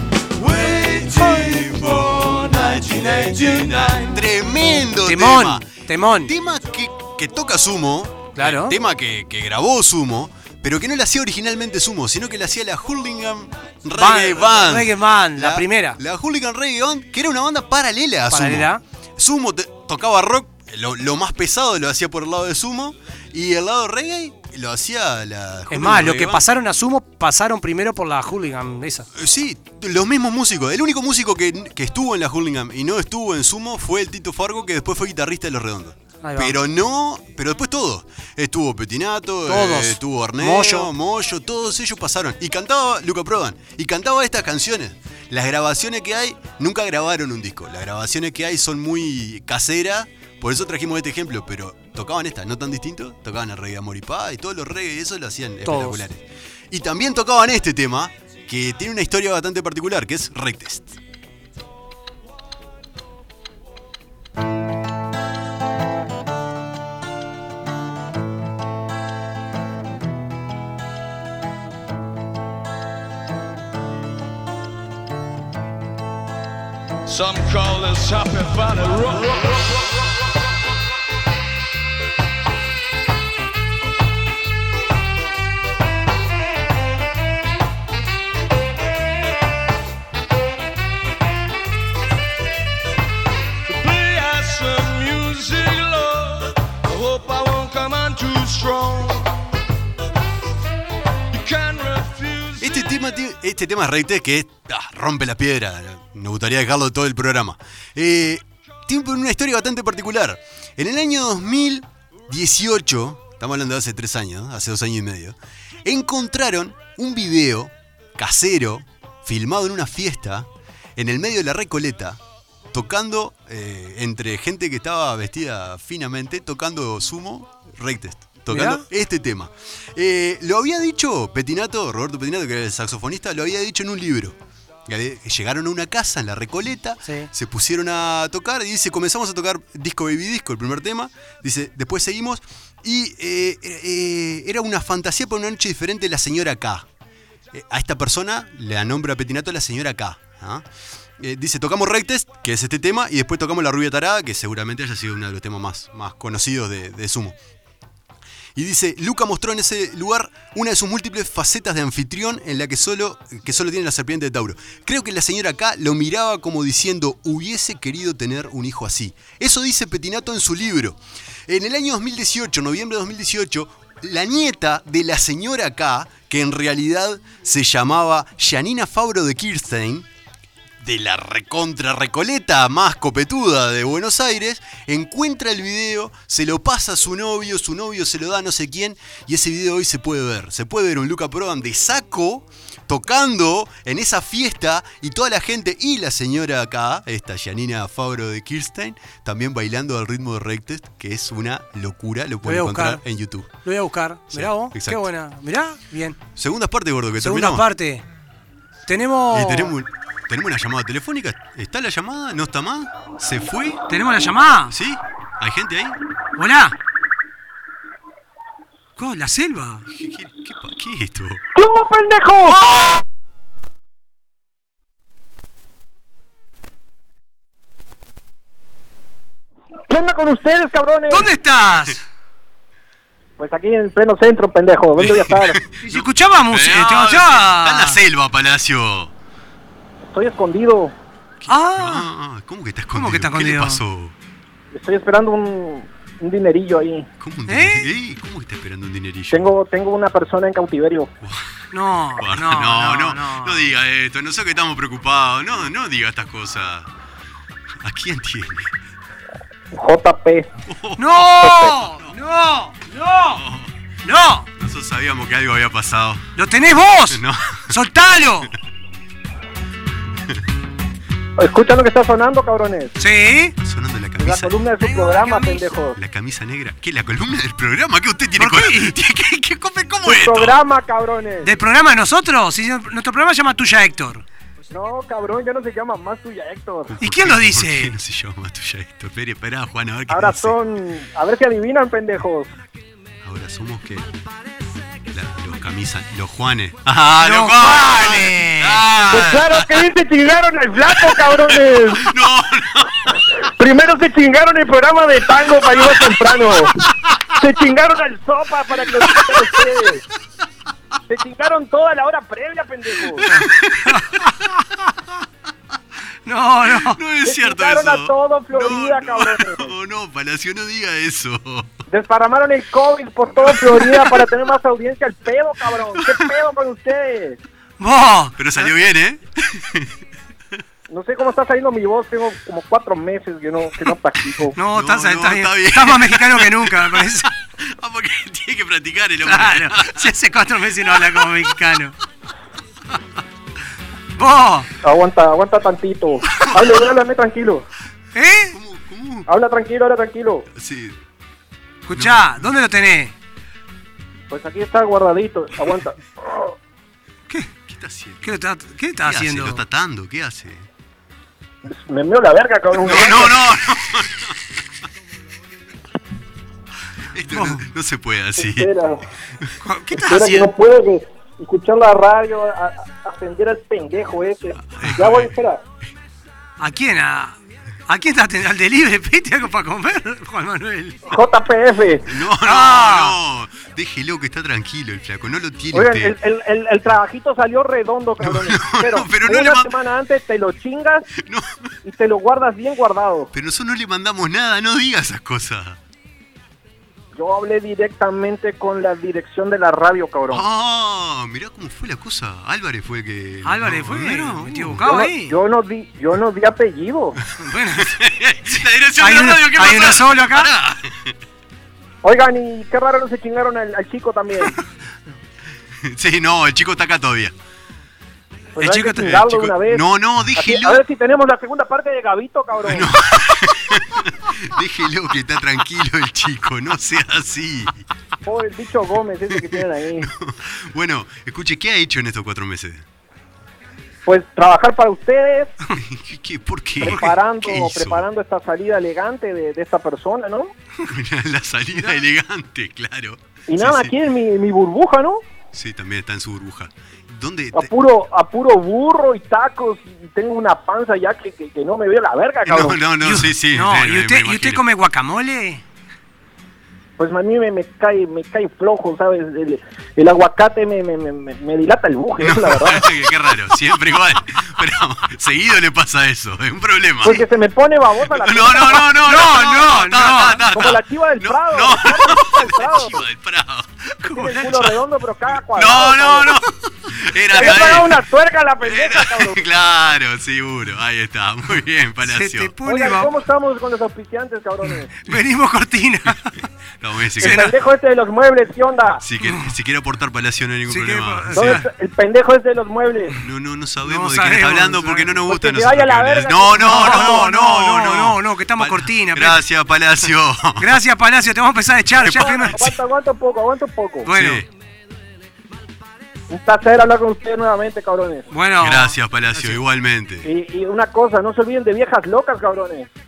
Waiting for 1989. Tremendo Temón, tema. temón. Tema que, que toca Sumo. Claro. eh, Tema que, que grabó Sumo. Pero que no le hacía originalmente Sumo, sino que le hacía la Hurlingham Reggae Ba- Band. Reggae Band, la primera. La Hurlingham Reggae Band, que era una banda paralela a Sumo. Paralela. Sumo te- tocaba rock, lo, lo más pesado lo hacía por el lado de Sumo. Y el lado reggae lo hacía la Es Hurlingham más, lo Reggae que Band. pasaron a Sumo pasaron primero por la hooligan esa. Eh, Sí, los mismos músicos. El único músico que, que estuvo en la Hurlingham y no estuvo en Sumo fue el Tito Fargo, que después fue guitarrista de Los Redondos. Ahí va. Pero no, pero después todos. Estuvo Petinato, Todos. eh, estuvo Arneo, Moyo. Moyo. todos ellos pasaron. Y cantaba Luca Prodan, y cantaba estas canciones. Las grabaciones que hay, nunca grabaron un disco. Las grabaciones que hay son muy caseras, por eso trajimos este ejemplo, pero tocaban estas, no tan distintos. Tocaban el reggae Amor y Paz, y todos los reggae, y eso lo hacían Todos. espectaculares. Y también tocaban este tema, que tiene una historia bastante particular, que es Rectest. Some call this happy valley rock. strong. You can refuse. Este tema, ti- este tema es reite que es, ah, rompe la piedra. Nos gustaría dejarlo todo el programa. Eh, tiene una historia bastante particular. En el año 2018, estamos hablando de hace tres años, hace dos años y medio, encontraron un video casero filmado en una fiesta en el medio de la Recoleta, tocando eh, entre gente que estaba vestida finamente, tocando sumo, Reiktest, tocando Mirá. este tema. Eh, lo había dicho Petinato, Roberto Petinato, que era el saxofonista, lo había dicho en un libro. Eh, Llegaron a una casa en la Recoleta, Sí. se pusieron a tocar y dice, comenzamos a tocar disco baby disco, el primer tema, dice, después seguimos y eh, eh, era una fantasía por una noche diferente la señora K. Eh, a esta persona la nombra Petinato la señora K. ¿ah? Eh, dice, tocamos Rectest, que es este tema, y después tocamos La Rubia Tarada, que seguramente haya sido uno de los temas más, más conocidos de, de Sumo. Y dice, Luca mostró en ese lugar una de sus múltiples facetas de anfitrión en la que solo, que solo tiene la serpiente de Tauro. Creo que la señora K lo miraba como diciendo, hubiese querido tener un hijo así. Eso dice Petinato en su libro. En el año 2018, noviembre de 2018, la nieta de la señora K, que en realidad se llamaba Janina Fabro de Kirstein, de la recontra recoleta más copetuda de Buenos Aires, encuentra el video, se lo pasa a su novio, su novio se lo da a no sé quién, y ese video hoy se puede ver. Se puede ver un Luca Prodan de saco tocando en esa fiesta y toda la gente y la señora acá, esta Janina Fabro de Kirstein, también bailando al ritmo de Rectest, que es una locura, lo pueden voy a encontrar buscar. en YouTube. Lo voy a buscar. Sí, Mirá vos. Qué exacto. buena. Mirá, bien. Segunda parte, gordo, que Segunda terminamos. parte. Tenemos. Y tenemos, tenemos una llamada telefónica. ¿Está la llamada? ¿No está más? ¿Se fue? ¿Tenemos la llamada? ¿Sí? ¿Hay gente ahí? Hola. ¿Cómo? ¿La selva? ¿Qué, qué- qué pa- qué es esto? ¿Cómo pendejo? ¿Qué onda con ustedes, cabrones? ¿Dónde estás? Pues aquí en pleno centro, pendejo. ¿Dónde voy a estar? Si se escuchaba música, se escuchaba- Eh, ah, Está en la selva, Palacio. Estoy escondido. Ah, Ah, ¿Cómo que está escondido? ¿Cómo que está ¿Qué le escondido? pasó? Estoy esperando un, un dinerillo ahí. ¿Cómo, un ¿Eh? diner- eh, ¿Cómo que está esperando un dinerillo? Tengo, tengo una persona en cautiverio. no, no, Guarda, no, no, no. no diga esto. Nosotros que estamos preocupados. No, no diga estas cosas. ¿A quién tiene? JP. No, no, no, no. Nosotros sabíamos que algo había pasado. ¿Lo tenés vos? No. ¡Soltalo! Escucha lo que está sonando, cabrones. ¿Sí? Sonando la Es la camisa. columna de su Tengo programa, camisa. pendejo. La camisa negra. ¿Qué? ¿La columna del programa? ¿Qué usted tiene ¿Por con- qué? ¿Qué- qué- qué- cómo- ¿Cómo ¡Tu es esto? programa, cabrones! ¿Del programa de nosotros? Sí, nuestro programa se llama Tuya Héctor. No, cabrón, ya no se llama más tuya, Héctor. ¿Y quién lo ¿Por qué dice? no se llama tuya esto? Espera, esperá, Juan, a ver qué Ahora dice. son... A ver si adivinan, pendejos. Ahora somos que los camisas, los Juanes. ¡Ah, ¡Los Juanes! ¡Ah! Pues claro que bien se chingaron al flaco, cabrones. No, no. Primero se chingaron el programa de tango para irnos temprano. Se chingaron al sopa para que lo escuchen ustedes. Se chingaron toda la hora previa, pendejo. No, no. No es Le cierto quitaron eso. a todo Florida, no, cabrones. no, no, Palacio, no diga eso. Desparramaron el COVID por toda Florida para tener más audiencia al pedo, cabrón. ¿Qué pedo con ustedes? Vos. Pero salió bien, ¿eh? No sé cómo está saliendo mi voz. Tengo como cuatro meses que no, que no practico. No, No, estás, no, estás bien. está bien. Estás más mexicano que nunca, me parece. Ah, porque tiene que practicar el hombre. Claro. Si hace cuatro meses no habla como mexicano. Vos. Aguanta, aguanta tantito. Hable, háblame tranquilo. ¿Eh? ¿Cómo, cómo? Habla tranquilo, habla tranquilo. Sí. Escuchá, ¿dónde lo tenés? Pues aquí está guardadito. Aguanta. ¿Qué está haciendo? ¿Qué, lo está, qué está hace? haciendo? ¿Lo está atando? ¿Qué hace? Me meo la verga, cabrón. No, no, no. no. Esto no, no se puede así. Espera, ¿Qué estás espera que haciendo? no puedo que- escuchar la radio, a- a- atender al pendejo ese. Ya voy, espera. ¿A quién? ¿A, a quién estás atendiendo? ¿Al delivery? ¿Pediste algo para comer, Juan Manuel? JPF. No, no, no. Déjelo que está tranquilo el flaco. No lo tiene Oigan, usted. el, el- el- el trabajito salió redondo, cabrón. no, pero no, pero no le una ma- semana antes te lo chingas No, y te lo guardas bien guardado. pero nosotros no le mandamos nada, no diga esas cosas. Yo hablé directamente con la dirección de la radio, cabrón. Ah, mirá cómo fue la cosa. Álvarez fue el que. Álvarez No, fue, bueno, metió uh. bocado yo, ahí. No, yo no di, yo no di apellido. Bueno, La dirección hay de la uno, radio, ¿qué hay pasa? uno solo acá. Pará. Oigan, y qué raro no se chingaron al, al chico también. Sí, no, el chico está acá todavía. Pues El hay chico que te- El chingarlo chico- de una vez. No, no, Así- dije a Leo. ver si tenemos la segunda parte de Gabito, cabrón. Dije Leo que está tranquilo el chico, no sea así. Pobre bicho Gómez ese que tienen ahí. Bueno, escuche, ¿qué ha hecho en estos cuatro meses? Pues trabajar para ustedes, ¿Qué- qué- ¿Por qué? preparando, ¿Qué hizo? preparando esta salida elegante de, de esta persona, ¿no? La salida elegante, claro. Y Sí, nada, sí. aquí en mi, mi burbuja, ¿no? Sí, también está en su burbuja. ¿Dónde? A te- puro, a puro burro y tacos. Y tengo una panza ya que, que, que no me veo la verga, cabrón. No, no, no, Y- sí, sí. no, sí, Ah, ¿y me usted, ¿y usted imagino. come guacamole? Pues a mí me, me cae me cae flojo, ¿sabes? El, el aguacate me, me, me, me- me dilata el buje, la verdad. Qué raro, siempre igual. Pero seguido le pasa eso, es un problema. Pues que se me pone babosa la No, chiva, no, no, no, no, no, no, no, no. Como la chiva del No, Prado. no, la chiva del la Prado. chiva del Prado. ¿Cómo Tiene la el culo chiva? redondo, pero cada cuadrado. No, no, no. Era Le he la- pagado una tuerca a la pendeja, era- cabrón. Claro, seguro. Ahí está. Muy bien, Palacio. Se te pone Oigan, va- ¿cómo estamos con los auspiciantes, cabrones? Venimos cortina. No, voy a decir El que- pendejo este de los muebles, ¿qué onda? si, que- si quiere aportar Palacio no hay ningún Si quiere problema. pa- O ¿Dónde sea, está el pendejo este de los muebles? no, no, no sabemos No de quién está sabemos, hablando no porque no nos sabemos. gusta. Porque a vaya nosotros la que hables. verga no, que- no, no, no, no, no, no, no, que estamos Pal- cortina, pero- Gracias, Palacio. Gracias, Palacio. Te vamos a empezar a echar ya primero. Aguanta, aguanta un poco, aguanta un poco. Bueno, Sí. Un placer hablar con ustedes nuevamente, cabrones. bueno. Gracias, Palacio, igualmente. Y, y una cosa, no se olviden de viejas locas, cabrones.